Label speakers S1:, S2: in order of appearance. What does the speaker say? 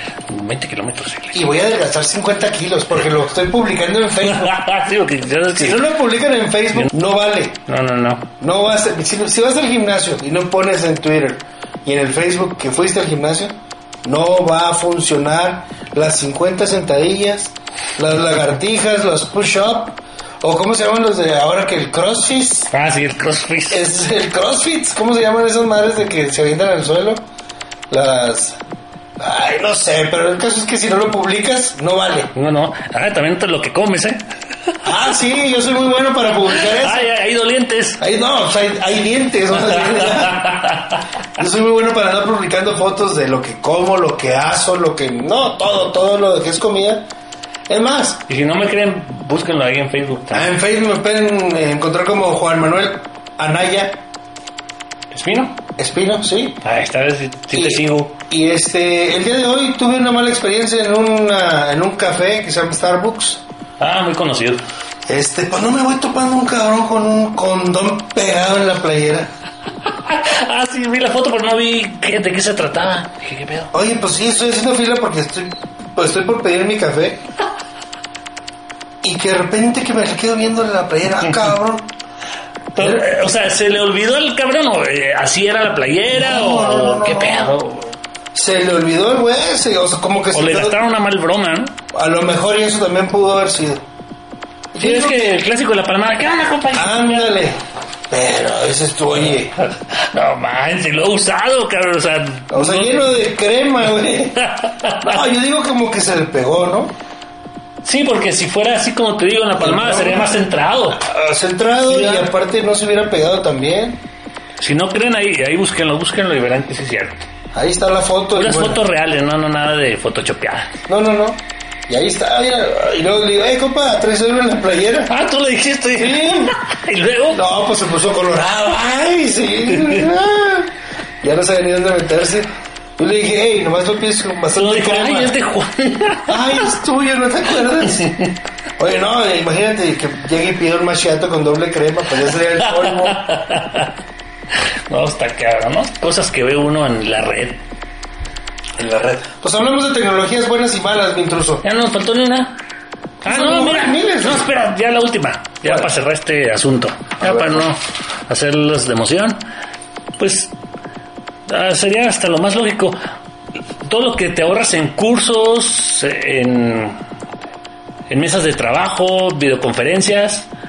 S1: 20 kilómetros.
S2: Y voy a adelgazar 50 kilos porque lo estoy publicando en Facebook.
S1: Sí, porque ya sabes que-
S2: Si no lo publican en Facebook, no vale.
S1: No, no, no.
S2: No vas a- si, si vas al gimnasio y no pones en Twitter y en el Facebook que fuiste al gimnasio, no va a funcionar las 50 sentadillas, las lagartijas, los push-up, o cómo se llaman los de ahora que el crossfit,
S1: Ah, sí, el crossfit.
S2: es el crossfit, ¿cómo se llaman esas madres de que se avientan al suelo? Las... Ay, no sé, pero el caso es que si no lo publicas, no vale.
S1: No, no. Ah, también todo lo que comes, ¿eh?
S2: Ah, sí, yo soy muy bueno para publicar eso.
S1: Ay, ay, hay dolientes.
S2: Ahí no, o sea, hay, hay dientes. ¿no? Yo soy muy bueno para andar publicando fotos de lo que como, lo que hago, lo que... No, todo, todo lo que es comida. Es más, ah,
S1: Y si no me creen, búsquenlo ahí en Facebook. también.
S2: en Facebook me pueden eh, encontrar como Juan Manuel Anaya Ah.
S1: ¿Espino?
S2: Espino, ¿sí?
S1: Ah, esta vez sí, sí te
S2: Y-
S1: sigo.
S2: Y este, el día de hoy tuve una mala experiencia en, una, en un café que se llama Starbucks.
S1: Ah, muy conocido.
S2: Este, pues no me voy topando un cabrón con un condón pegado en la playera.
S1: Ah, sí, vi la foto, pero no vi qué- de qué se trataba. Dije, ¿qué pedo?
S2: Oye, pues sí, estoy haciendo fila porque estoy, pues estoy por pedir mi café. Y que de repente que me quedo viendo la playera, ah, cabrón.
S1: Pero, eh, o sea, ¿se le olvidó al cabrón? ¿O, eh, ¿Así era la playera?
S2: No,
S1: ¿O
S2: no, no,
S1: qué
S2: no.
S1: pedo?
S2: Se le olvidó el güey ese, o sea, como que
S1: ¿O
S2: se
S1: le
S2: quedó-
S1: gastaron una mal broma, no?
S2: A lo mejor y eso también pudo haber sido.
S1: Sí, es que el clásico de la palmada. ¿Qué onda, compa?
S2: Ah. Ándale. Pero a veces tú, oye.
S1: No manches, lo he usado, cabrón. O sea,
S2: O sea,
S1: no-
S2: lleno de crema, güey. No, yo digo como que se le pegó, ¿no?
S1: Sí, porque si fuera así como te digo en la palmada, sería más centrado.
S2: Ah, Centrado y aparte no se hubiera pegado también.
S1: Si no creen ahí, ahí búsquenlo, búsquenlo y verán que sí es cierto.
S2: Ahí está la foto. y
S1: Puras
S2: bueno.
S1: fotos reales, no, no, nada de photoshopeada.
S2: No, no, no. Y ahí está, mira. Y luego le digo, eh, compa, tres euros en la playera.
S1: Ah, tú lo dijiste.
S2: Sí.
S1: Y luego.
S2: No, pues se puso colorado. Ay, sí. ah. Ya no sabía ni dónde meterse. Yo le dije, hey, nomás lo pienso con
S1: Tú no
S2: bastante
S1: dijiste,
S2: crema.
S1: ay, este es de Juan.
S2: Ay, es tuyo, ¿no te acuerdas? Oye, no, eh, imagínate que llegue y pida un machiato con doble crema, pues ya sería el colmo.
S1: No, está cabrón, ¿no? Cosas que ve uno en la red.
S2: En la red. Pues hablamos de tecnologías buenas y malas, mi intruso.
S1: Ya no nos faltó ni una. Ah,
S2: Son
S1: no,
S2: como
S1: mira.
S2: miles.
S1: No, espera, ya la última. Ya
S2: Bueno.
S1: para cerrar este asunto. Ya
S2: ver.
S1: para no hacerlos de emoción. Pues ah, sería hasta lo más lógico. Todo lo que te ahorras en cursos, eh, en, en mesas de trabajo, videoconferencias